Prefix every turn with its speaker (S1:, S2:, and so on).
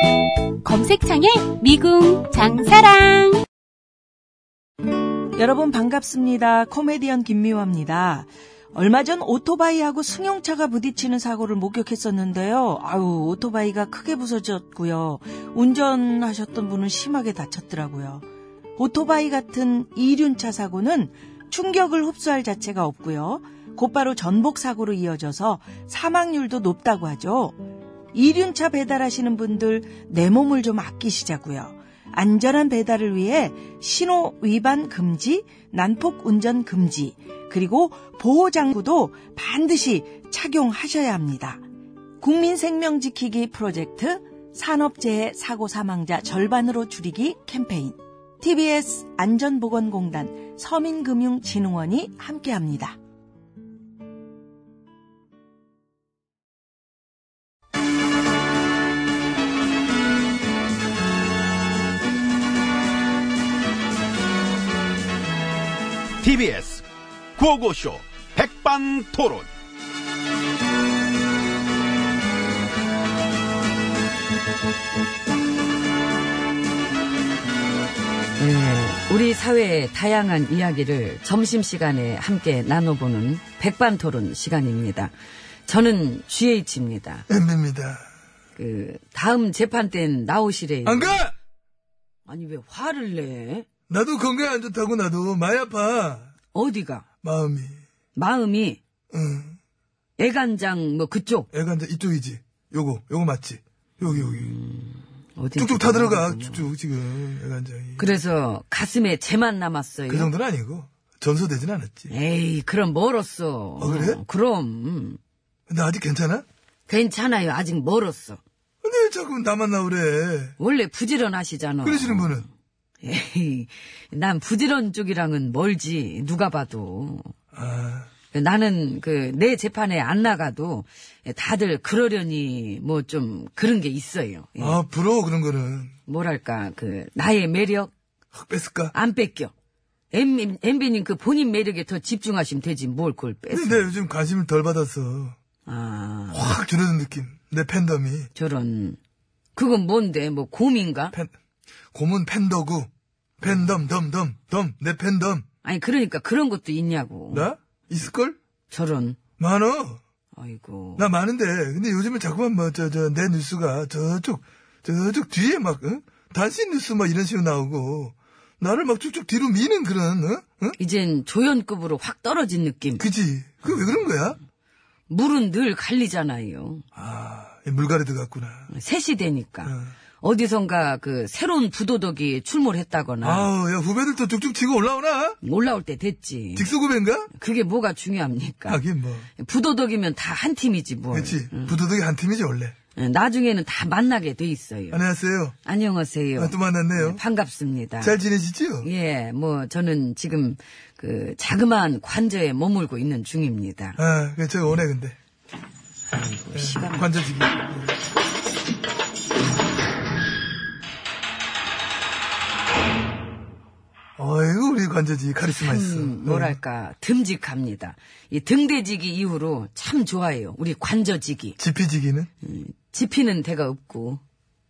S1: 검색창에 미궁 장사랑
S2: 여러분 반갑습니다. 코미디언 김미화입니다. 얼마 전 오토바이하고 승용차가 부딪히는 사고를 목격했었는데요. 아유, 오토바이가 크게 부서졌고요. 운전하셨던 분은 심하게 다쳤더라고요. 오토바이 같은 이륜차 사고는 충격을 흡수할 자체가 없고요. 곧바로 전복 사고로 이어져서 사망률도 높다고 하죠. 이륜차 배달하시는 분들 내 몸을 좀 아끼시자고요. 안전한 배달을 위해 신호 위반 금지, 난폭 운전 금지, 그리고 보호장구도 반드시 착용하셔야 합니다. 국민 생명 지키기 프로젝트 산업재해 사고 사망자 절반으로 줄이기 캠페인 TBS 안전보건공단 서민금융진흥원이 함께합니다.
S3: TBS 구호고쇼 백반토론.
S4: 네, 우리 사회의 다양한 이야기를 점심시간에 함께 나눠보는 백반토론 시간입니다. 저는 GH입니다.
S5: 엠비입니다.
S4: 그 다음 재판 땐 나오시래요.
S5: 안 그- 가!
S4: 아니 왜 화를 내?
S5: 나도 건강 안 좋다고 나도 많이 아파.
S4: 어디가?
S5: 마음이.
S4: 마음이
S5: 응.
S4: 애간장 뭐 그쪽
S5: 애가 이제 이쪽이지. 요거, 요거 맞지? 여기, 여기.
S4: 어디
S5: 쭉쭉 다 들어가. 쭉쭉 지금 애가 이제.
S4: 그래서 가슴에 재만 남았어요.
S5: 그 정도는 아니고. 전소되진 않았지.
S4: 에이 그럼 멀었어.
S5: 아, 그래?
S4: 그럼 음.
S5: 근데 아직 괜찮아?
S4: 괜찮아요. 아직 멀었어.
S5: 근데 자꾸 나만 나오래.
S4: 원래 부지런하시잖아.
S5: 그러시는 분은.
S4: 에이, 난 부지런 쪽이랑은 멀지, 누가 봐도.
S5: 아,
S4: 나는 그, 내 재판에 안 나가도 다들 그러려니, 뭐 좀 그런 게 있어요. 예,
S5: 아, 부러워, 그런 거는.
S4: 뭐랄까, 그, 나의 매력
S5: 확 뺐을까?
S4: 안 뺏겨. 엠, 엠비님 그 본인 매력에 더 집중하시면 되지, 뭘 그걸 뺏어.
S5: 근데 내 요즘 관심을 덜 받았어.
S4: 아,
S5: 확 줄어든 느낌. 내 팬덤이.
S4: 저런. 그건 뭔데, 뭐 곰인가?
S5: 팬, 고문 팬더구. 팬덤, 덤, 덤, 덤. 내 팬덤.
S4: 아니, 그러니까 그런 것도 있냐고.
S5: 나? 있을걸?
S4: 저런.
S5: 많어.
S4: 아이고.
S5: 나 많은데. 근데 요즘은 자꾸만 뭐, 저, 저, 내 뉴스가 저쪽, 저쪽 뒤에 막, 응? 단신 뉴스 막 이런 식으로 나오고. 나를 막 쭉쭉 뒤로 미는 그런, 응? 응?
S4: 이젠 조연급으로 확 떨어진 느낌.
S5: 그지? 그 왜 그런 거야?
S4: 물은 늘 갈리잖아요.
S5: 아, 이 물갈이도 같구나.
S4: 셋이 되니까.
S5: 네.
S4: 어디선가 그 새로운 부도덕이 출몰했다거나
S5: 아우, 야, 후배들도 쭉쭉 치고 올라오나?
S4: 올라올 때 됐지.
S5: 직속 후배인가?
S4: 그게 뭐가 중요합니까?
S5: 하긴 뭐.
S4: 부도덕이면 다 한 팀이지 뭐.
S5: 그치. 부도덕이 한 팀이지, 원래.
S4: 나중에는 다 만나게 돼 있어요.
S5: 안녕하세요.
S4: 안녕하세요.
S5: 아, 또 만났네요.
S4: 네, 반갑습니다.
S5: 잘 지내시지요?
S4: 예, 뭐 저는 지금 그 자그마한 관저에 머물고 있는 중입니다.
S5: 아, 그, 제가 오네, 근데. 예, 관절지기. 어이구, 우리 관절지기 카리스마 있어. 네.
S4: 음, 뭐랄까 듬직합니다. 이 등대지기 이후로 참 좋아요. 우리 관저지기.
S5: 지피지기는?
S4: 지피는 대가 없고